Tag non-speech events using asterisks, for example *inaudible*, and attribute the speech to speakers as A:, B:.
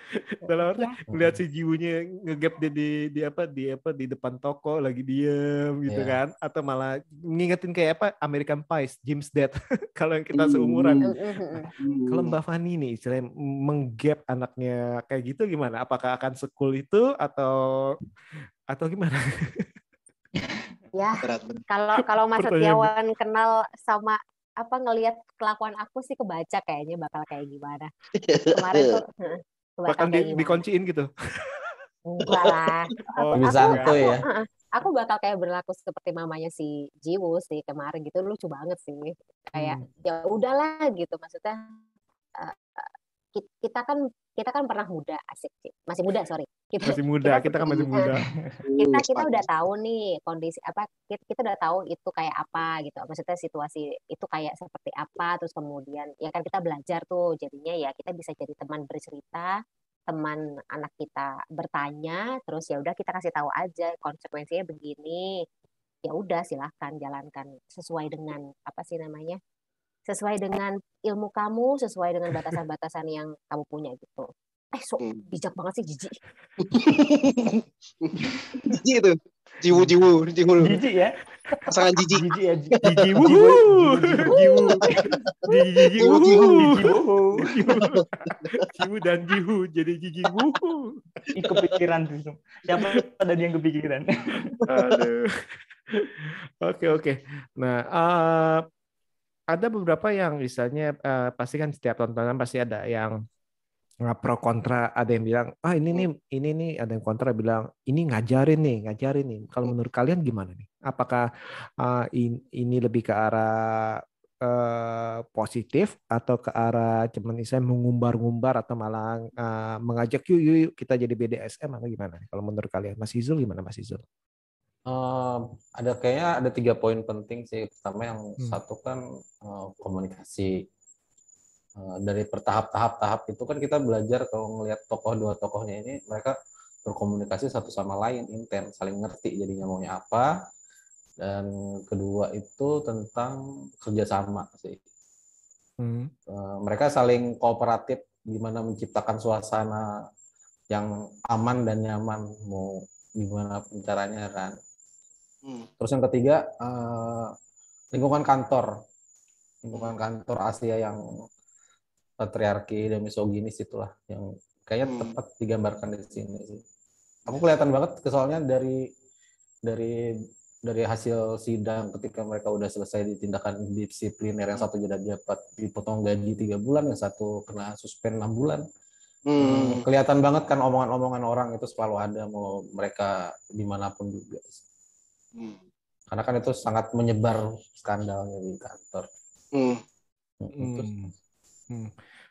A: *laughs* Dalam arti
B: Ya.
A: melihat si Jiwunya ngegap di, di di apa di apa di depan toko lagi diem gitu
C: Iya.
A: kan atau malah ngingetin kayak apa American Pie, Jim's Dead *laughs* kalau yang kita seumuran.
B: Mm, mm, mm, mm.
A: Kalau Mbak Fani nih istilahnya menggap anaknya kayak gitu gimana? Apakah akan sekul itu atau atau gimana? *laughs*
B: Ya, kalau kalau Mas Setiawan kenal sama apa ngelihat kelakuan aku sih kebaca kayaknya bakal kayak gimana. Kemarin tuh bakal
A: Bahkan di, dikunciin gitu.
B: Enggak lah. *laughs*
A: Oh,
B: aku,
C: santuy ya.
B: heeh, aku bakal kayak berlaku seperti mamanya si Jiwo sih kemarin gitu lucu banget sih. Kayak
A: Hmm.
B: ya udahlah gitu maksudnya ki- kita kan kita kan pernah muda asik sih. Masih muda sorry. Kita,
A: Masih muda, kita kan masih muda.
B: kita kita udah tahu nih kondisi apa kita, kita udah tahu itu kayak apa gitu maksudnya situasi itu kayak seperti apa terus kemudian ya kan kita belajar tuh jadinya ya kita bisa jadi teman bercerita teman anak kita bertanya terus ya udah kita kasih tahu aja konsekuensinya begini ya udah silahkan jalankan sesuai dengan apa sih namanya sesuai dengan ilmu kamu sesuai dengan batasan-batasan yang kamu punya gitu eh so
D: Hmm.
B: bijak banget sih jijik
D: Jijik itu. Jiwu, jiwu, jiwu.
E: Jijik ya.
D: Pasangan jijik.
E: Jijik ya.
A: Jiwu. Gigi
D: Jiwu,
A: wuhu.
D: jiwu.
A: Jiwu. Jiwu dan jiwu jadi gigi wuhu.
E: Ih, kepikiran tuh. Siapa tadi yang kepikiran?
A: Aduh. Oke oke. Nah, eh, ada beberapa yang misalnya eh, pasti kan setiap tontonan pasti ada yang pro kontra. Ada yang bilang, ah ini nih ini nih. Ada yang kontra bilang ini ngajarin nih, ngajarin nih. Kalau menurut kalian gimana nih? Apakah eh, in- ini lebih ke arah eh, positif atau ke arah cuman misalnya mengumbar-ngumbar atau malah eh, mengajak yuk, yuk yuk kita jadi BDSM atau gimana? nih? Kalau menurut kalian, Mas Izul gimana Mas Izul?
C: Ada kayaknya ada tiga poin penting sih. Pertama yang
A: Hmm.
C: satu kan eh, komunikasi. Eh, dari bertahap-tahap-tahap itu kan kita belajar kalau ngelihat tokoh dua tokohnya ini mereka berkomunikasi satu sama lain intens, saling ngerti jadinya maunya apa. Dan kedua itu tentang kerjasama sih.
A: Hmm.
C: Eh, mereka saling kooperatif gimana menciptakan suasana yang aman dan nyaman mau gimana pun caranya kan.
D: Hmm.
C: Terus yang ketiga eh, lingkungan kantor, lingkungan kantor Asia yang patriarki dan misoginis itulah yang kayaknya
D: Hmm.
C: tepat digambarkan di sini sih. Aku kelihatan banget kesoalnya dari dari dari hasil sidang ketika mereka udah selesai di tindakan disipliner yang satu jadi dapat dipotong gaji tiga bulan, yang satu kena suspend enam bulan.
D: Hmm.
C: Kelihatan banget kan omongan-omongan orang itu selalu ada mau mereka di mana pun juga.
D: Hmm.
C: Karena kan itu sangat menyebar skandalnya di kantor.
D: Hmm.
C: Itu
A: Hmm. Hmm.